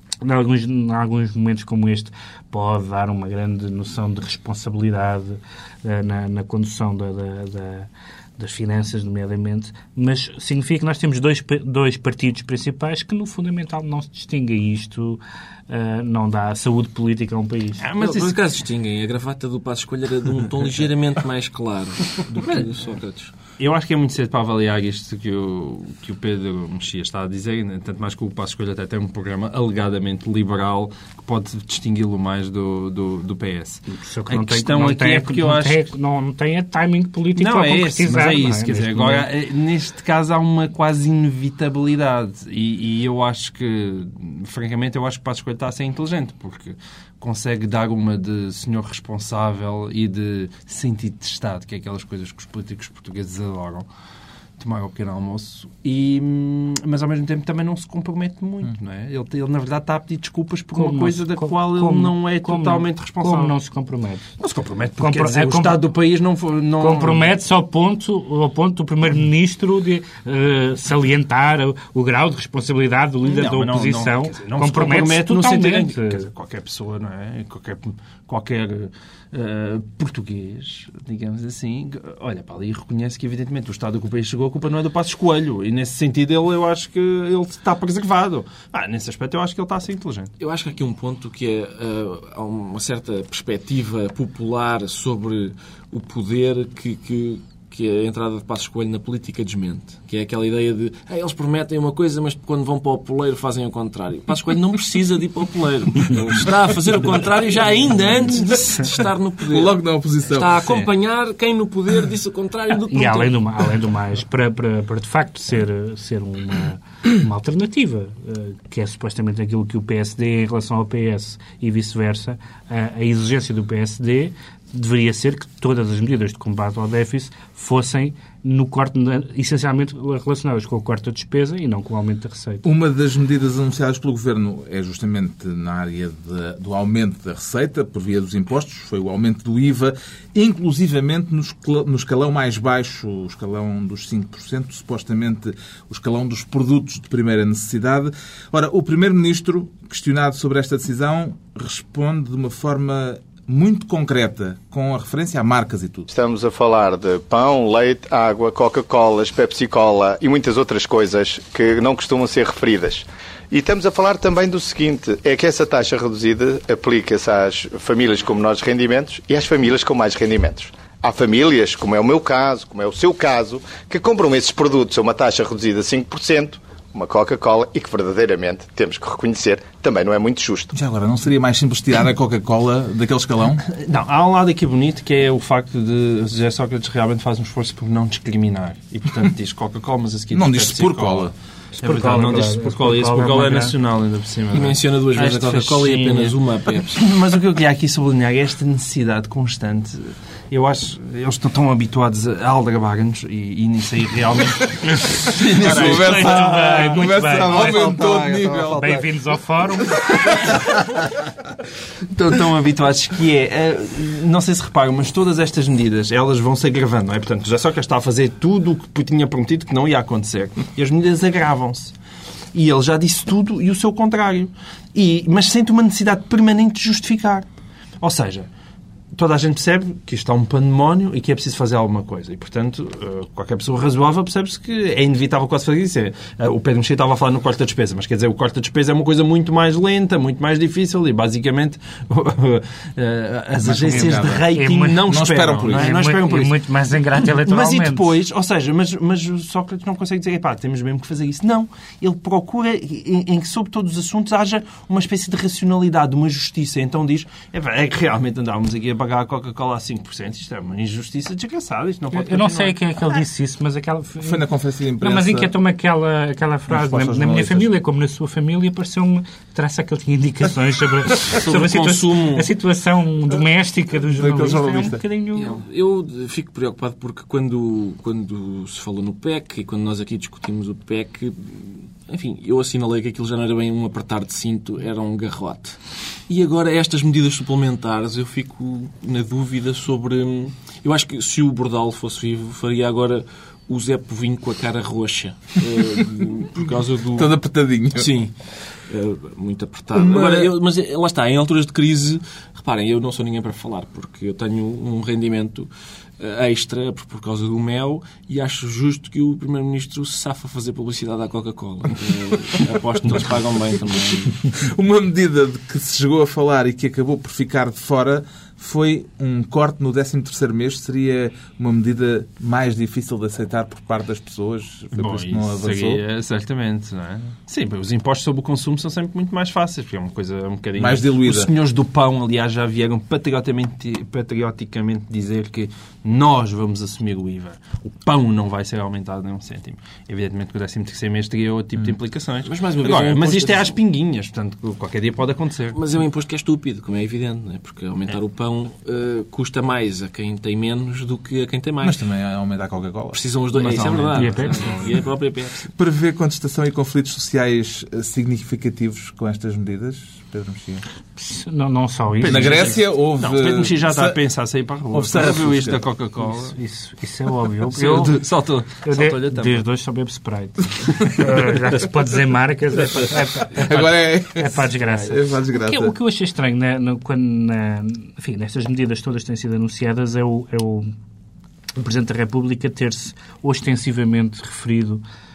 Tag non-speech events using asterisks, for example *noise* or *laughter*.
em alguns, em alguns momentos como este, pode dar uma grande noção de responsabilidade uh, na, na, condução da, da, da, das finanças, nomeadamente, mas significa que nós temos dois, dois partidos principais que, no fundamental, não se distinguem. Isto uh, não dá saúde política a um país. Ah, mas nesse caso distinguem. A gravata do Passo Escolha era de um tom *laughs* ligeiramente mais claro do que o Sócrates. Eu acho que é muito cedo para avaliar isto que o, que o Pedro Mexia está a dizer, né? tanto mais que o Passo Escolha até tem um programa alegadamente liberal que pode distingui-lo mais do, do, do PS. Que a não questão tem, aqui tem, é porque eu acho... Tem, não, não tem a timing político não, para é esse, mas é isso. É? Quer dizer, agora, eh, neste caso há uma quase inevitabilidade e, e eu acho que, francamente, eu acho que o Passo Escolha está a ser inteligente, porque consegue dar uma de senhor responsável e de sentido de Estado, que é aquelas coisas que os políticos portugueses adoram. Tomar o pequeno almoço, e, hum, mas ao mesmo tempo também não se compromete muito, não é? Ele, ele na verdade está a pedir desculpas por Como uma não coisa se- da como- qual ele como- não é como- totalmente responsável. Como não se compromete? Não se compromete, porque Compro- dizer, é o Estado do país não... não Compromete-se ao ponto, ao ponto do Primeiro-Ministro de eh, salientar o, o grau de responsabilidade do líder Não, da não- oposição. Não, quer dizer, não se compromete-se compromete no sentido totalmente. quer dizer, qualquer pessoa, não é? Qualquer, qualquer eh, português, digamos assim, olha para ali e reconhece que, evidentemente, o estado que o país chegou, a culpa não é do Passos Coelho. E, nesse sentido, ele, eu acho que ele está preservado. Ah, nesse aspecto, eu acho que ele está a ser inteligente. Eu acho que há aqui um ponto que é há uma certa perspectiva popular sobre o poder que, que, que a entrada de Passos Coelho na política desmente. Que é aquela ideia de "Ah, eles prometem uma coisa, mas quando vão para o poleiro fazem o contrário. Passos Coelho não precisa de ir para o poleiro. Ele *laughs* está a fazer o contrário já ainda antes de, estar no poder. Logo na oposição. Está a acompanhar quem no poder disse o contrário do que E além do, além do mais, para, para, para de facto ser, ser uma, uma alternativa, eh, que é supostamente aquilo que o PSD em relação ao PS e vice-versa, a, a exigência do PSD deveria ser que todas as medidas de combate ao déficit fossem no corte, essencialmente relacionadas com o corte da despesa e não com o aumento da receita. Uma das medidas anunciadas pelo Governo é justamente na área de- do aumento da receita por via dos impostos, foi o aumento do IVA, inclusivamente no escalão mais baixo, o escalão dos 5%, supostamente o escalão dos produtos de primeira necessidade. Ora, o Primeiro-Ministro, questionado sobre esta decisão, responde de uma forma muito concreta, com a referência a marcas e tudo. Estamos a falar de pão, leite, água, Coca-Colas, Pepsi-Cola e muitas outras coisas que não costumam ser referidas. E estamos a falar também do seguinte, é que essa taxa reduzida aplica-se às famílias com menores rendimentos e às famílias com mais rendimentos. Há famílias, como é o meu caso, como é o seu caso, que compram esses produtos a uma taxa reduzida de 5%, uma Coca-Cola, e que verdadeiramente, temos que reconhecer, também não é muito justo. Já agora, não seria mais simples tirar a Coca-Cola daquele escalão? *laughs* Não, há um lado aqui bonito que é o facto de José Sócrates realmente faz um esforço por não discriminar. E, portanto, diz Coca-Cola, mas a seguir... *laughs* Não diz por cola. É verdade, não diz-se por cola. E esse por cola é nacional, ainda por cima. E não é? menciona duas vezes a Coca-Cola e apenas uma a Pepsi. *laughs* Mas o que eu queria aqui sublinhar é esta necessidade constante. Eu acho eles estão tão habituados a aldrabarem-nos e, e nisso aí realmente. *laughs* A Muito bem, conversa, muito bem. conversa aumentou de nível. Bem-vindos ao fórum. *laughs* estão tão habituados que é. eh, não sei se reparam, mas todas estas medidas elas vão se agravando, não é? Portanto, já só que está a fazer tudo o que tinha prometido que não ia acontecer. E as medidas agravam-se. E ele já disse tudo e o seu contrário. E, mas sente uma necessidade permanente de justificar. Ou seja, toda a gente percebe que isto é um pandemónio e que é preciso fazer alguma coisa. E, portanto, eh, qualquer pessoa razoável percebe-se que é inevitável quase fazer isso. É, O Pedro Mexia estava a falar no corte da despesa, mas quer dizer, o corte da despesa é uma coisa muito mais lenta, muito mais difícil e, basicamente, *laughs* eh, as agências de rating É muito- não, não esperam por não, isso. é? É não esperam muito, por e isso. muito mais ingrato Mas eleitoralmente. e depois, ou seja, mas, mas o Sócrates não consegue dizer, pá, temos mesmo que fazer isso. Não. Ele procura em, em que sobre todos os assuntos haja uma espécie de racionalidade, uma justiça. Então diz, é, pá, é que realmente andávamos aqui a pagar a Coca-Cola a 5%. Isto é uma injustiça desgraçada. Isto não pode Eu não sei a quem é que ele disse isso, mas aquela... Foi na conferência de imprensa. Não, mas inquietou-me aquela, aquela frase. Na, na minha família, como na sua família, pareceu-me traça que ele tinha indicações sobre, *laughs* sobre, a, o situa- a situação doméstica do jornalista. É um jornalista. bocadinho... Eu fico preocupado porque quando, quando se falou no PEC e quando nós aqui discutimos o PEC, enfim, eu assinalei que aquilo já não era bem um apertar de cinto, era um garrote. E agora estas medidas suplementares eu fico na dúvida sobre... hum, Eu acho que se o Bordal fosse vivo, faria agora o Zé Povinho com a cara roxa. eh, por causa do... Todo apertadinho. Sim. Eh, muito apertado. Uma- Agora, eu- mas eh, lá está, em alturas de crise, reparem, eu não sou ninguém para falar, porque eu tenho um rendimento extra por, por causa do mel e acho justo que o Primeiro-Ministro se safa a fazer publicidade à Coca-Cola. *laughs* Eh, aposto que eles pagam bem também. Uma medida de que se chegou a falar e que acabou por ficar de fora foi um corte no 13º mês. Seria uma medida mais difícil de aceitar por parte das pessoas. Foi Bom, por isso que não avançou. seria, certamente, não é? Sim, os impostos sobre o consumo são sempre muito mais fáceis, porque é uma coisa um bocadinho... Mais diluída. Os senhores do pão, aliás, já vieram patrioticamente, patrioticamente dizer que nós vamos assumir o IVA. O pão não vai ser aumentado nem um cêntimo. Evidentemente que o 13º mês teria outro tipo de implicações. Mas, mais uma vez, Agora, é um mas isto é às pinguinhas, portanto, qualquer dia pode acontecer. Mas é um imposto que é estúpido, como é evidente, não é? porque aumentar o pão pão eh, custa mais a quem tem menos do que a quem tem mais. Mas também aumenta a Coca-Cola. Precisam os dois. Isso é verdade. E a Pepsi. E a própria Pepsi. Prevê contestação e conflitos sociais eh, significativos com estas medidas, Pedro Mexia? Não, não só isso. Na Grécia houve... Não, o Pedro Mexia já está sa- a pensar sair para a rua. Houve viu isto da Coca-Cola? Isso, isso, isso é óbvio. *laughs* Eu, Eu, saltou, eu de- saltou-lhe a tampa. desde hoje só bebo Sprite. Eh, já se pode dizer marcas, é para, é para- é Agora é... é para a desgraça. É para a O que, desgraça. o que eu achei estranho né, no- quando, na- nestas medidas todas que têm sido anunciadas é o, é o, o Presidente da República ter-se ostensivamente referido